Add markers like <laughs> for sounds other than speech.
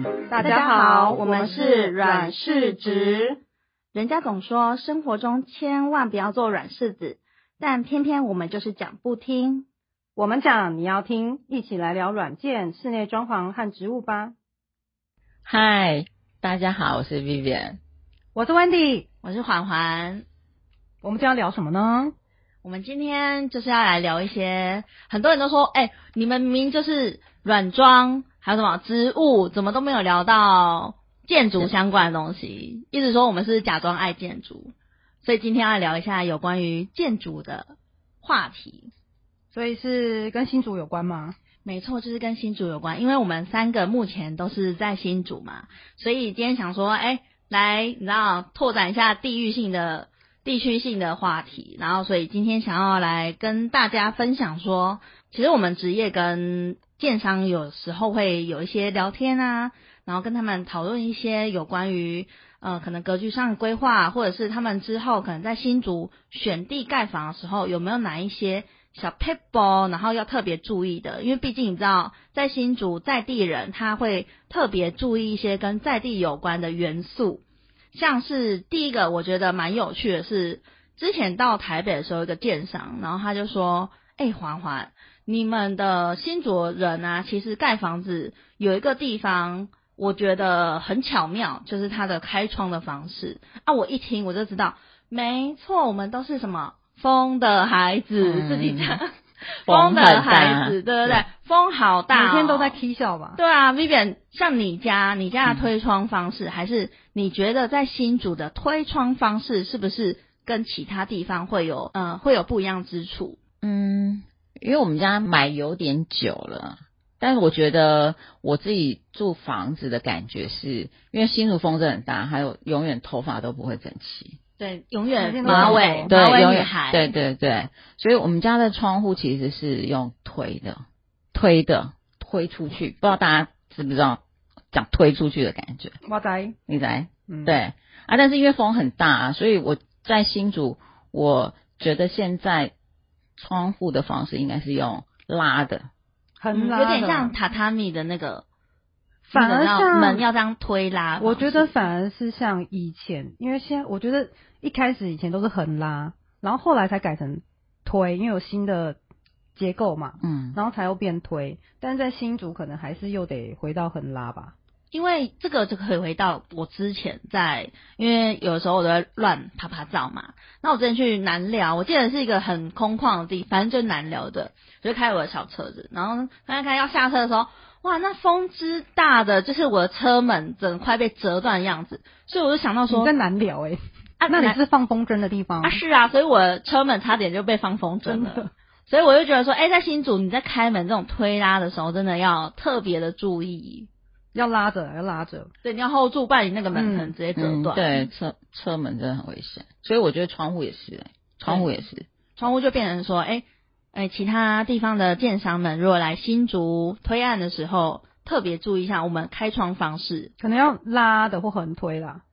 大家好我们是阮氏直。人家总说生活中千万不要做软柿子，但偏偏我们就是讲不听。我们讲你要听，一起来聊软件、室内装潢和植物吧。嗨，大家好，我是 Vivian。我是 Wendy，我是环环，我们今天要聊什么呢？我们今天就是要来聊一些，很多人都说，哎、你们明明就是软装，还有什么植物，怎么都没有聊到建筑相关的东西，一直说我们是假装爱建筑，所以今天要聊一下有关于建筑的话题。所以是跟新竹有关吗？没错，就是跟新竹有关，因为我们三个目前都是在新竹嘛，所以今天想说，哎、来，你知道拓展一下地域性的、地区性的话题，然后所以今天想要来跟大家分享说，其实我们职业跟建商有时候会有一些聊天啊，然后跟他们讨论一些有关于呃可能格局上的规划，或者是他们之后可能在新竹选地盖房的时候有没有哪一些小 p e b l e 然后要特别注意的，因为毕竟你知道，在新竹在地人他会特别注意一些跟在地有关的元素，像是第一个我觉得蛮有趣的是，之前到台北的时候，一个建商，然后他就说：“哎、环环，你们的新竹人啊，其实盖房子有一个地方，我觉得很巧妙，就是它的开窗的方式。”啊，我一听我就知道，没错，我们都是什么风的孩子， <laughs> 嗯自己讲风的很大孩子，对对对对，风好大、哦，每天都在 K 笑吧？对啊，Vivian，像你家你家的推窗方式，还是你觉得在新竹的推窗方式是不是跟其他地方会有呃会有不一样之处？嗯，因为我们家买有点久了，但是我觉得我自己住房子的感觉是，因为新竹风真的很大，还有永远头发都不会整齐，对，永远嗯马尾对马，尾永女远孩，对对对，所以我们家的窗户其实是用推的，推的推出去，不知道大家知不知道讲推出去的感觉，哇塞，你来。嗯，，对啊，但是因为风很大、啊，所以我在新竹，我觉得现在窗户的方式应该是用拉的，嗯很拉有点的像，榻榻米的那个，反那个而要像门要这样推拉。我觉得，反而是像以前，因为现在我觉得一开始以前都是横拉，然后后来才改成推，因为有新的结构嘛，嗯，然后才又变推。但在新竹可能还是又得回到横拉吧。因为这个就可以回到我之前在，因为有时候我都在乱拍拍照嘛。那我之前去南寮，我记得是一个很空旷的地，反正就是南寮的，我就开我的小车子，然后开开要下车的时候，哇，那风之大的，就是我的车门整块被折断的样子，所以我就想到你说在，南寮哎、啊，那里南是放风筝的地方啊，是啊，所以我的车门差点就被放风筝真了。的。所以我就觉得说，哎、在新竹你在开门这种推拉的时候，真的要特别的注意，要拉着，要拉着。对，你要 hold 住，不然你那个门可嗯能直接折嗯断、对，车车门真的很危险，所以我觉得窗户也是、欸，窗户也是，窗户就变成说，哎、哎、其他地方的建商们如果来新竹推案的时候，特别注意一下我们开窗方式，可能要拉的或横推啦，